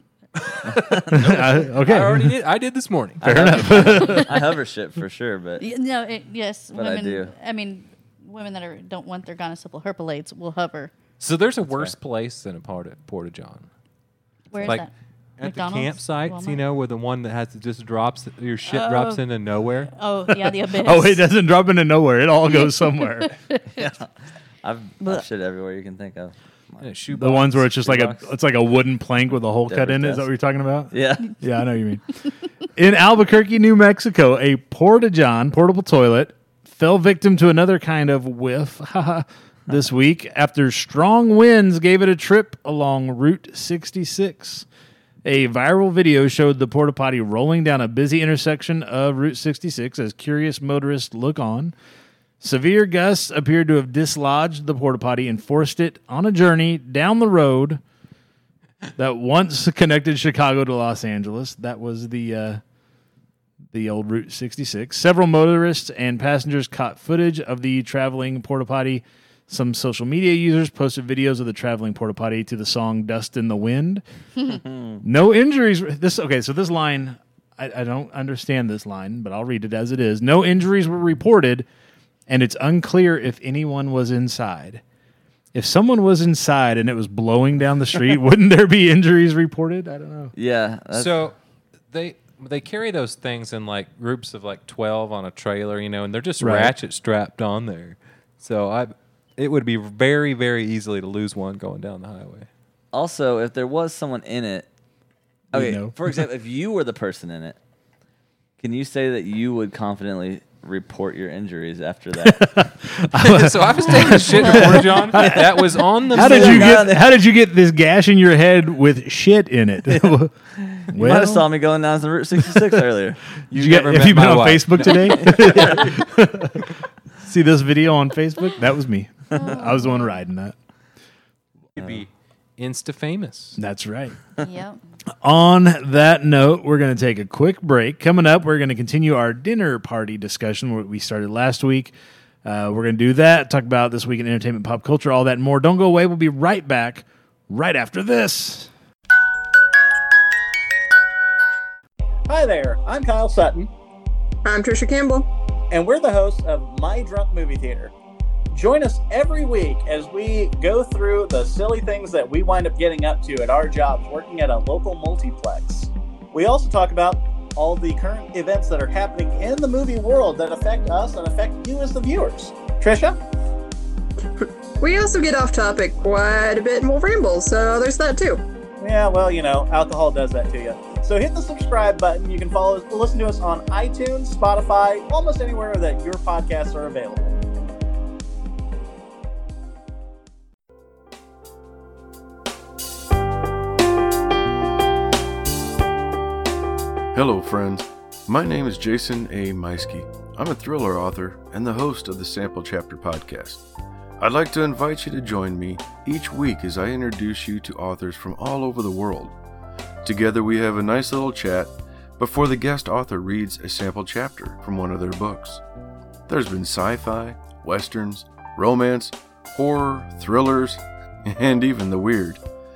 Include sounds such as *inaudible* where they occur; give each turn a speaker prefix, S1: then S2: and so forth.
S1: I- okay.
S2: I already did. I did this morning.
S3: Fair I enough. I hover shit for sure, but
S4: Y- No, it, yes,
S3: I
S4: women. I,
S3: do.
S4: mean, women that are don't want their gonosyphil herpelates will hover.
S2: So there's a worse place than a porta porta john.
S4: Where is
S2: Like
S4: that?
S2: At
S4: McDonald's?
S2: the campsites, you
S4: Walmart?
S2: know, where the one that has to just drops your shit drops into nowhere.
S4: Oh yeah, the abyss.
S1: *laughs* Oh, it doesn't drop into nowhere. It all goes somewhere.
S3: I've, I've shit everywhere you can think of.
S2: In a shoebox.
S1: the ones where it's just like a
S3: Box.
S1: it's like a wooden plank with a hole cut
S3: Every
S1: in it. Is
S3: desk.
S1: that what you're talking about?
S3: Yeah,
S1: *laughs* Yeah, I know what you mean. In Albuquerque, New Mexico, a porta john portable toilet fell victim to another kind of whiff *laughs* this week after strong winds gave it a trip along Route 66. A viral video showed the porta potty rolling down a busy intersection of Route 66 as curious motorists look on. Severe gusts appeared to have dislodged the porta potty and forced it on a journey down the road that once connected Chicago to Los Angeles. That was the uh, the old Route 66. Several motorists and passengers caught footage of the traveling porta potty. Some social media users posted videos of the traveling porta potty to the song "Dust in the Wind." no injuries. This okay. So this line, I, I don't understand this line, but I'll read it as it is. No injuries were reported, and it's unclear if anyone was inside. If someone was inside and it was blowing down the street, wouldn't there be injuries reported? I don't know.
S3: yeah. That's,
S2: So they they carry those things in like groups of like twelve on a trailer, you know, and they're just
S1: Right.
S2: ratchet strapped on there. So I, it would be very very easily to lose one going down the highway. *laughs*
S3: also, if there was someone in it,
S1: We
S3: okay.
S1: know.
S3: For
S1: *laughs*
S3: example, if you were the person in it, can you say that you would confidently report your injuries
S1: *laughs*
S3: after that?
S2: so I was taking a shit in a porta john that was on the.
S1: How did you
S3: Yeah,
S1: get?
S3: that-
S1: How did you get this gash in your head with shit in
S2: *laughs*
S1: it? *laughs* well,
S3: Might have saw me going down the
S1: *laughs*
S3: Route 66 earlier.
S1: did you get,
S2: never
S1: have
S2: met
S1: you been
S2: my
S1: on
S2: wife.
S1: Facebook today?
S2: *laughs*
S1: *laughs* See this video on Facebook? That was me. I was the one riding that.
S2: You'd be insta famous.
S1: That's right.
S4: Yep.
S1: On that note, we're going to take a quick break. Coming up, we're going to continue our dinner party discussion where we started last week. Uh, we're going to do that, talk about this week in entertainment, pop culture, all that and more. Don't go away. We'll be right back right after this.
S5: Hi there, I'm Kyle Sutton,
S6: I'm Trisha Campbell.
S5: and we're the hosts of My Drunk Movie Theater. Join us every week as we go through the silly things that we wind up getting up to at our jobs working at a local multiplex. We also talk about all the current events that are happening in the movie world that affect us and affect you as the viewers. Trisha?
S6: We also get off topic quite a bit and we'll ramble, so there's that too.
S5: Yeah, well, you know, alcohol does that to you. So hit the subscribe button. You can follow us, listen to us on iTunes, Spotify, almost anywhere that your podcasts are available.
S7: Hello, friends. My name is Jason A. Meiske. I'm a thriller author and the host of the Sample Chapter podcast. I'd like to invite you to join me each week as I introduce you to authors from all over the world. Together, we have a nice little chat before the guest author reads a sample chapter from one of their books. There's been sci fi, westerns, romance, horror, thrillers, *laughs* and even the weird.